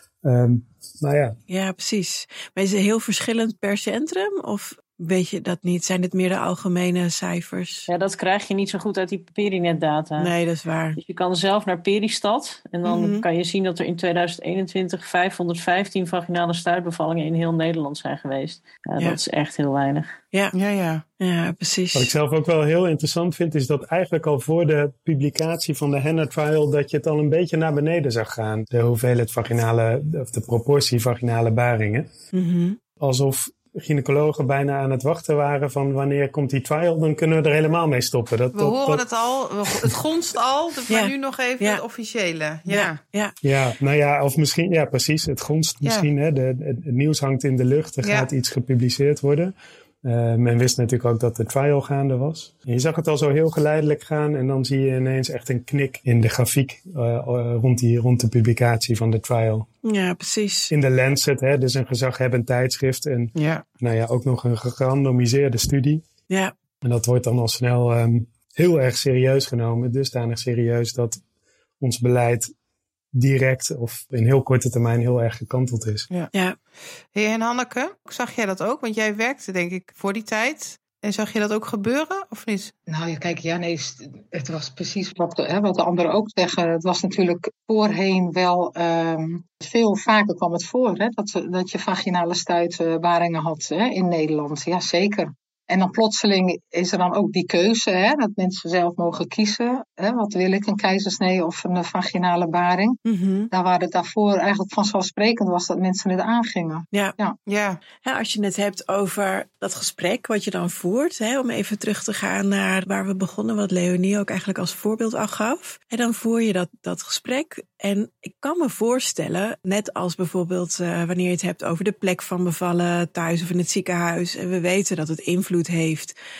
Ehm nou ja, Ja, precies. Maar is het heel verschillend per centrum? Of weet je dat niet? Zijn het meer de algemene cijfers? Ja, dat krijg je niet zo goed uit die Perinet-data. Nee, dat is waar. Dus je kan zelf naar Peristad. En dan Mhm. kan je zien dat er in 2021 515 vaginale stuitbevallingen in heel Nederland zijn geweest. Ja, Ja. Dat is echt heel weinig. ja, ja. Ja, Wat ik precies. zelf ook wel heel interessant vind, is dat eigenlijk al voor de publicatie van de Hannah Trial, dat je het al een beetje naar beneden zag gaan. De hoeveelheid vaginale, of de proportie vaginale baringen. Mhm. Alsof gynaecologen bijna aan het wachten waren van wanneer komt die trial, dan kunnen we er helemaal mee stoppen. Dat, We dat- horen dat- het al, we- het gonst al, maar Ja. nu nog even Ja. het officiële. Ja. Ja, ja, Ja, nou ja, of misschien, ja precies, het gonst Ja. misschien. Hè, de, het, het nieuws hangt in de lucht, er Ja. gaat iets gepubliceerd worden. Eh, men wist natuurlijk ook dat de trial gaande was. En je zag het al zo heel geleidelijk gaan en dan zie je ineens echt een knik in de grafiek eh, eh, rond, die, rond de publicatie van de trial. ja, precies. In de Lancet, hè, dus een gezaghebbend tijdschrift en Ja. nou ja, ook nog een gerandomiseerde studie. Ja, En dat wordt dan al snel ehm, heel erg serieus genomen. Dusdanig serieus dat ons beleid direct of in heel korte termijn heel erg gekanteld is. ja. Hey, en Hanneke, zag jij dat ook? Want jij werkte denk ik voor die tijd. En zag je dat ook gebeuren of niet? Nou ja, kijk, ja, nee, st- het was precies wat de, hè, wat de anderen ook zeggen. Het was natuurlijk voorheen wel ehm, veel vaker kwam het voor hè, dat, we- dat je vaginale stuitbaringen had hè, in Nederland. Ja, zeker. En dan plotseling is er dan ook die keuze, hè, dat mensen zelf mogen kiezen. Hè, wat wil ik, een keizersnee of een eh, vaginale baring? Mhm. Daar waar het daarvoor eigenlijk vanzelfsprekend was dat mensen het aangingen. Ja. Ja, als je het hebt over dat gesprek wat je dan voert, hè, om even terug te gaan naar waar we begonnen, wat Leonie ook eigenlijk als voorbeeld al gaf. En dan voer je dat, dat gesprek. En ik kan me voorstellen, net als bijvoorbeeld eh, wanneer je het hebt over de plek van bevallen thuis of in het ziekenhuis. En we weten dat het invloed heeft